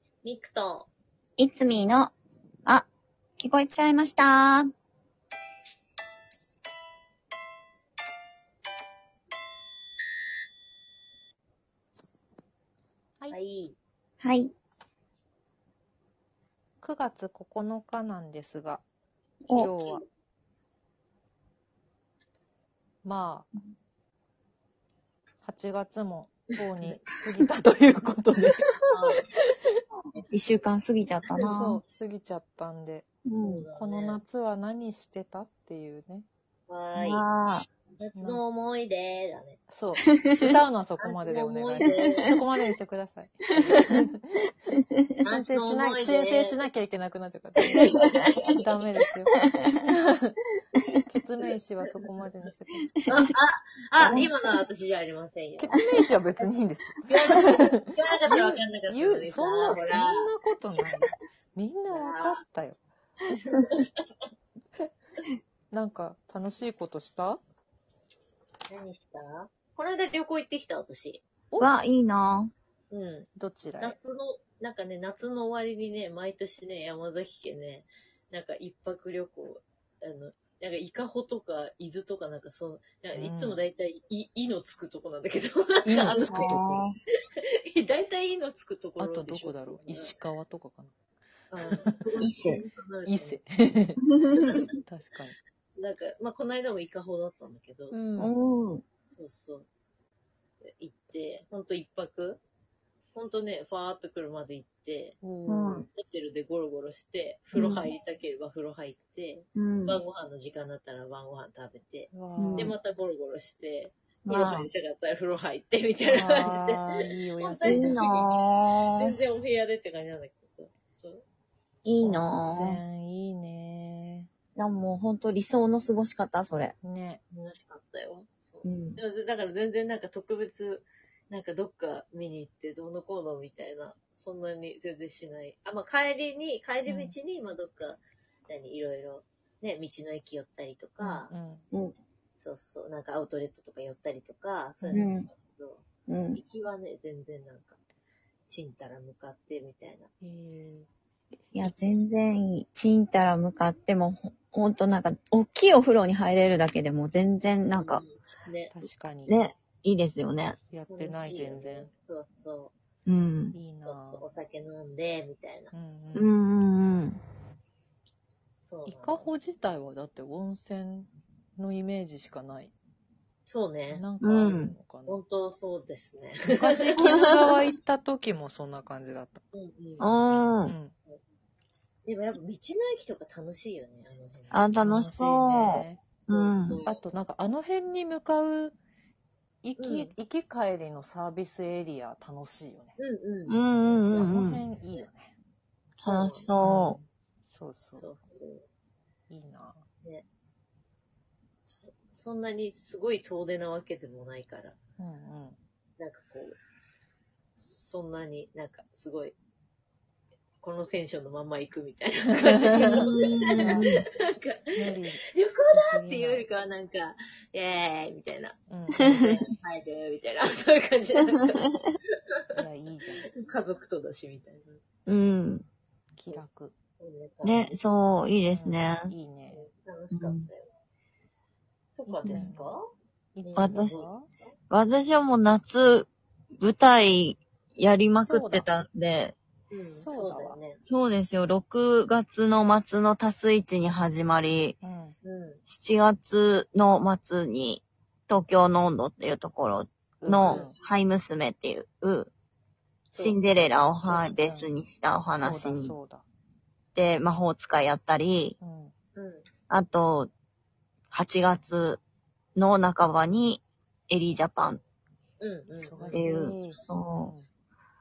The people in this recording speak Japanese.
ミクと、いつみーの、あ、聞こえちゃいました。はいい。はい。 9月9日なんですが、今日お、は、まあ、8月も、とうに過ぎたということ で、一週間過ぎちゃったなそ。う、過ぎちゃったんで、うん。この夏は何してたっていうね。はーい。は夏の思い出だね。 そう、歌うのはそこまででお願いします。そこまでにしてください。申請しな、夏の思申い出請しなきゃいけなくなっちゃう から。ダメですよ。決明詞はそこまでにしてください。あ、今のは私じゃありませんよ。決明詞は別にいいん ですよ。言わなかったらわかんなかった言う、そんな、そほんらなことない。みんなわかったよ。 なんか、楽しいことした何したこの間旅行行ってきた、私。ーわ、いいなうん。どちらへ夏の、なんかね、夏の終わりにね、毎年ね、山崎家ね、なんか一泊旅行、あの、なんかイカホとか伊豆とかなんかその、なんかいつもだいたい、い、いのつくとこなんだけど、なんいかのあつのくと、こ だいたいいのつくとこあろとどでしょこだろう石川とかかなうん伊勢。 伊勢。ろ。確かなんか、まあ、この間もイカホだったんだけど、に。うん。おーそうそう。行って、ほんと一泊ほんとね、ファーっと車で行って、おーんホテルでゴロゴロして、風呂入りたければ風呂入って、うん。晩ご飯の時間だったら晩ご飯食べて、わうんーで、またゴロゴロして、風呂わあ入りたかったら風呂入って、みたいな感じで、あーいいお休いみいだな全ぁ。然お部屋でって感じなんだけどさ。そういい温なぁ。泉いいね。いや、もうほんと理想の過ごし方、それ。ね。楽しかったよ。そううん。でもだから全然なんか特別、なんかどっか見に行ってどうのこうのみたいな、そんなに全然しない。あ、まあ帰りに、帰り道に、まあどっか、何、いろいろ、ね、道の駅寄ったりとか、うんそうそう、なんかアウトレットとか寄ったりとか、そういうのもしたけど、うん。行きはね、全然なんか、ちんたら向かってみたいな。えいや、全然いい。ちんたら向かっても、ほほんとなんか、大きいお風呂に入れるだけでも全然なんか、うん、ねー、確かに。ね、いいですよね。やってない、楽しよ全ね然。。そうそう。うん。いいなそうそう、お酒飲んで、みたいな。うんううん。んうんそうなのイカホ自体はだって温泉のイメージしかない。そうね。なんかあるのかな。本当そうですね。昔、鬼怒川行った時もそんな感じだっ うんうんうん。う。た。うんん。でもやっぱ道の駅とか楽しいよね、あの辺。あ、楽し楽しいそねう。うん。あとなんかあの辺に向かう行き、うん行き帰りのサービスエリア楽しいよね。うんううん。んうあんうんうん。の辺いいよね。楽しうそんそうそ。そううそういいな。そ。そんなにすごい遠出なわけでもないから、うんうん。なんかこう、そんなになんかすごい、このテンションのまま行くみたいな感じ。 う。なんか、う旅ん無理。行っていうよりかはなんか、イェーイみたいな。うん。入るみたいな、そういう感じなんか。いや、いいじゃん。家族とだしみたいな。うん。気楽。そんな感じね、そう、いいですね。うんいいね。楽しかったよ。とかですかいつ私は私はもう夏、舞台やりまくってたんで、うん、そうだわよね。そうですよ、6月の末の多数市に始まり、うん。うん。 7月の末に東京の温度っていうところの、ハイ娘っていう、シンデレラをはベースにしたおうん話にそうだ、で、魔法使いやったり、そうだ。うん。うん。あと、8月の半ばに、エリージャパン、うん。忙ていうしい。そ